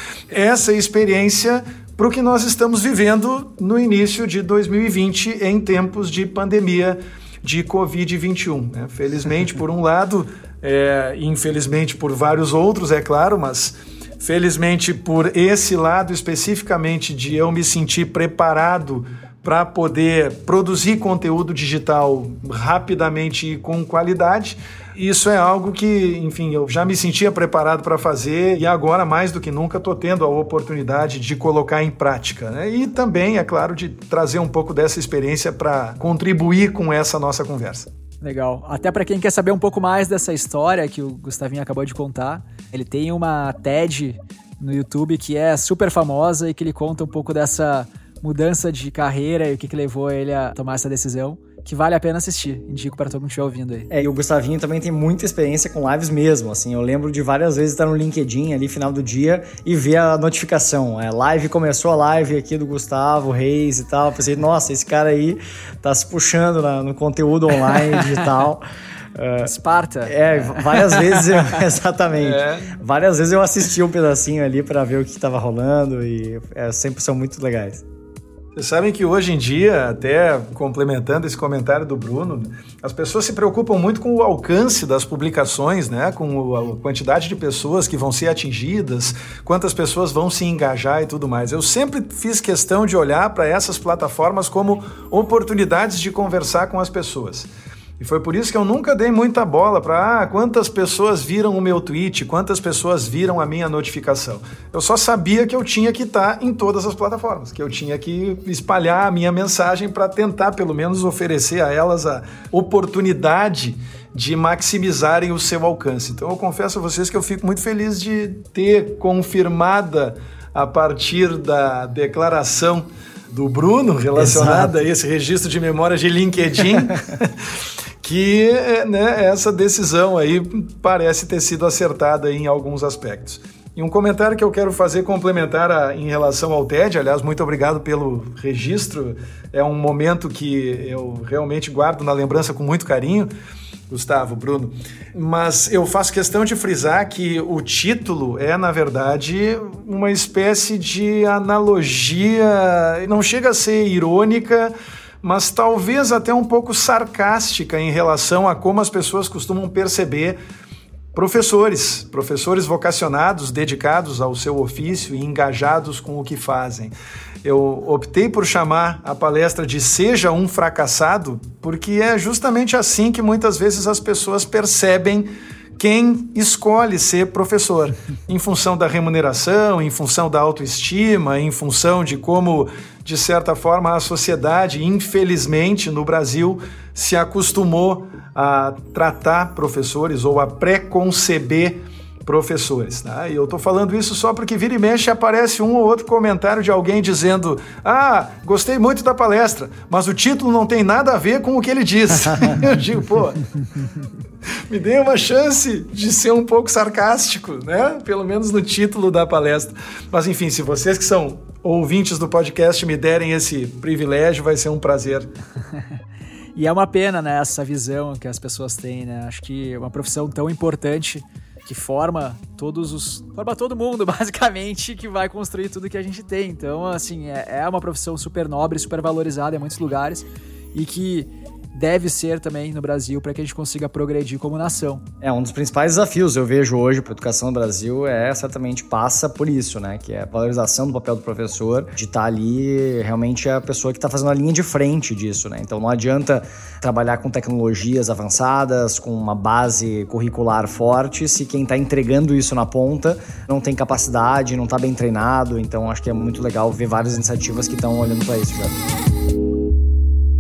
essa experiência para o que nós estamos vivendo no início de 2020, em tempos de pandemia de Covid-21. Né? Felizmente, por um lado, é, infelizmente por vários outros, é claro, mas Felizmente, por esse lado especificamente de eu me sentir preparado para poder produzir conteúdo digital rapidamente e com qualidade, isso é algo que, enfim, eu já me sentia preparado para fazer e agora, mais do que nunca, estou tendo a oportunidade de colocar em prática. Né? E também, é claro, de trazer um pouco dessa experiência para contribuir com essa nossa conversa. Legal. Até para quem quer saber um pouco mais dessa história que o Gustavinho acabou de contar, ele tem uma TED no YouTube que é super famosa e que ele conta um pouco dessa mudança de carreira e o que, que levou ele a tomar essa decisão que vale a pena assistir. Indico para todo mundo que estiver ouvindo aí. É, e o Gustavinho também tem muita experiência com lives mesmo, assim, eu lembro de várias vezes estar no LinkedIn ali final do dia e ver a notificação, é, live, começou a live aqui do Gustavo Reis e tal, eu pensei, nossa, esse cara aí tá se puxando na, no conteúdo online digital. Uh, Esparta. É, várias vezes eu, exatamente. É. Várias vezes eu assisti um pedacinho ali para ver o que estava rolando e é, sempre são muito legais. Vocês sabem que hoje em dia, até complementando esse comentário do Bruno, as pessoas se preocupam muito com o alcance das publicações, né? com a quantidade de pessoas que vão ser atingidas, quantas pessoas vão se engajar e tudo mais. Eu sempre fiz questão de olhar para essas plataformas como oportunidades de conversar com as pessoas. E foi por isso que eu nunca dei muita bola para ah, quantas pessoas viram o meu tweet, quantas pessoas viram a minha notificação. Eu só sabia que eu tinha que estar em todas as plataformas, que eu tinha que espalhar a minha mensagem para tentar pelo menos oferecer a elas a oportunidade de maximizarem o seu alcance. Então eu confesso a vocês que eu fico muito feliz de ter confirmada a partir da declaração do Bruno relacionada Exato. a esse registro de memória de LinkedIn. que né, essa decisão aí parece ter sido acertada em alguns aspectos. E um comentário que eu quero fazer complementar a, em relação ao TED, aliás, muito obrigado pelo registro, é um momento que eu realmente guardo na lembrança com muito carinho. Gustavo, Bruno, mas eu faço questão de frisar que o título é, na verdade, uma espécie de analogia, não chega a ser irônica, mas talvez até um pouco sarcástica em relação a como as pessoas costumam perceber professores, professores vocacionados, dedicados ao seu ofício e engajados com o que fazem. Eu optei por chamar a palestra de Seja um Fracassado, porque é justamente assim que muitas vezes as pessoas percebem quem escolhe ser professor, em função da remuneração, em função da autoestima, em função de como, de certa forma, a sociedade, infelizmente, no Brasil, se acostumou a tratar professores ou a preconceber professores. Tá? E eu estou falando isso só porque vira e mexe aparece um ou outro comentário de alguém dizendo: Ah, gostei muito da palestra, mas o título não tem nada a ver com o que ele diz. eu digo, pô, me dê uma chance de ser um pouco sarcástico, né? Pelo menos no título da palestra. Mas enfim, se vocês que são ouvintes do podcast me derem esse privilégio, vai ser um prazer. e é uma pena, né, essa visão que as pessoas têm, né? Acho que é uma profissão tão importante que forma todos os. forma todo mundo, basicamente, que vai construir tudo que a gente tem. Então, assim, é, é uma profissão super nobre, super valorizada em muitos lugares e que deve ser também no Brasil para que a gente consiga progredir como nação. É um dos principais desafios eu vejo hoje para a educação no Brasil é certamente passa por isso, né? Que é a valorização do papel do professor, de estar tá ali realmente a pessoa que está fazendo a linha de frente disso, né? Então não adianta trabalhar com tecnologias avançadas, com uma base curricular forte, se quem está entregando isso na ponta não tem capacidade, não está bem treinado. Então acho que é muito legal ver várias iniciativas que estão olhando para isso já.